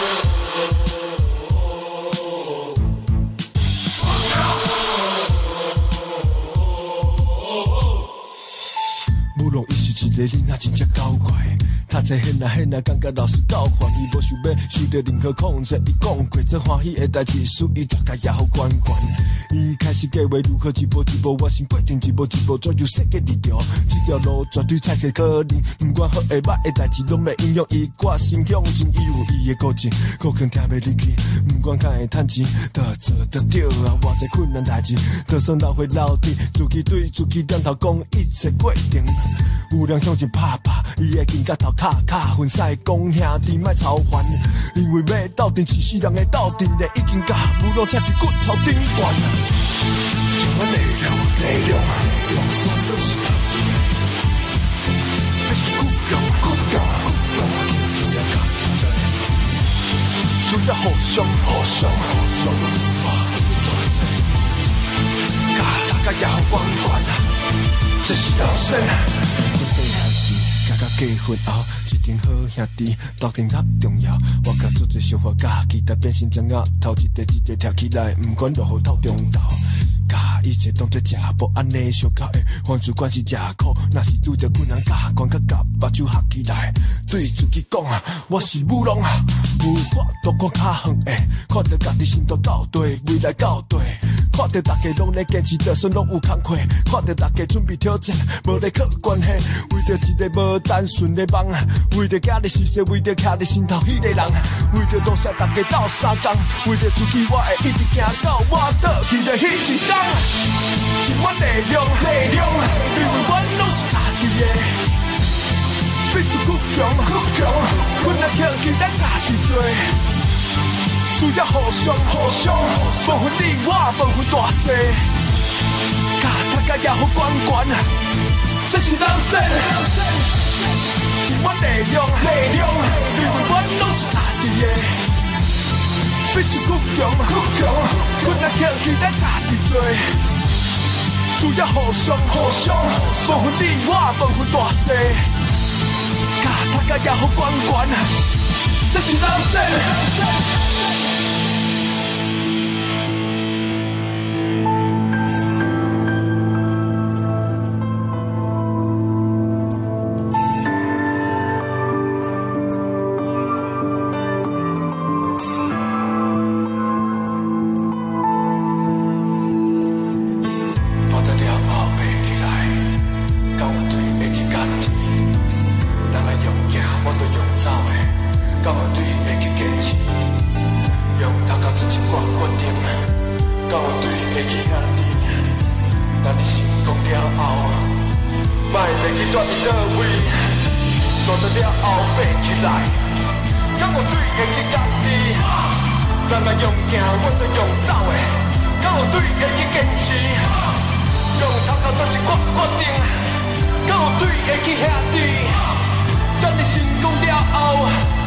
慕容伊是一个囡仔真正够快，读册迄那迄那感觉老师够烦，伊无想要受到任何控制。伊讲过，这欢喜的代志，属于大家也好管管。伊开始计划如何一步一步我先规定，一步一步左右设计日条。这条路绝对菜市可能，不管好的歹的代志，拢袂影响伊我心向前。伊有伊的个性，个性听袂入去，不管敢会趁钱，都做得对啊。偌济困难代志，就算老岁老底，自己对自己点头讲一切过程。有人向前拍拍，伊的肩胛头敲敲，分使讲兄弟莫操烦，因为要斗阵是世人的斗阵的，已经甲无路才伫骨头顶悬。请我内谅，内谅，我都是阿弟，这是骨肉，骨肉，骨肉，今天甲真，需要互相，互相，互相。大家也好管管，这是后生。我细汉时，甲甲结婚后，一定好兄弟，斗阵较重要。我甲做者小花甲，期待变成鸟仔，头一块一块跳起来，不管落雨透中头。甲一切当作食无安尼相甲的，凡事管是食苦，若是拄着困难甲，管甲甲，目睭合起来，对自己讲啊，我是武龙啊，有法度看较远诶，看着家己心都到底，未来到底，看着大家拢咧坚持，就算拢有工课，看着大家准备挑战，无咧靠关系，为着一个无单纯的梦，为着家己是实，为着徛伫心头迄个人，为着多谢大家斗相共，为着自己我会一直行到我倒去的迄一天，尽我力量，力量，因为阮拢是家己的。必须倔强，倔强，困难克己咱家己做。需要互相，互相，无分你我，无分大细，甲大家也好管管，这是人生。尽我力量，力量，因为阮拢是家己的。必须倔强啊，倔强啊，困难扛起咱家己做。需要互相互相，无分你我，无分大细，甲头家也好悬悬，这是人生。大得了后爬起来，敢有对会去家己？人来用行，我都用走的，敢有对会去坚持？用头壳做一寡决定，敢有对会去兄弟？等你成功了后，莫袂记住伫倒位。大得了后爬起来，敢有对会去家己？人来用行，我都用走的，敢有对会去坚持？用头壳做一决决定，敢有对会去兄弟？等你成功了后，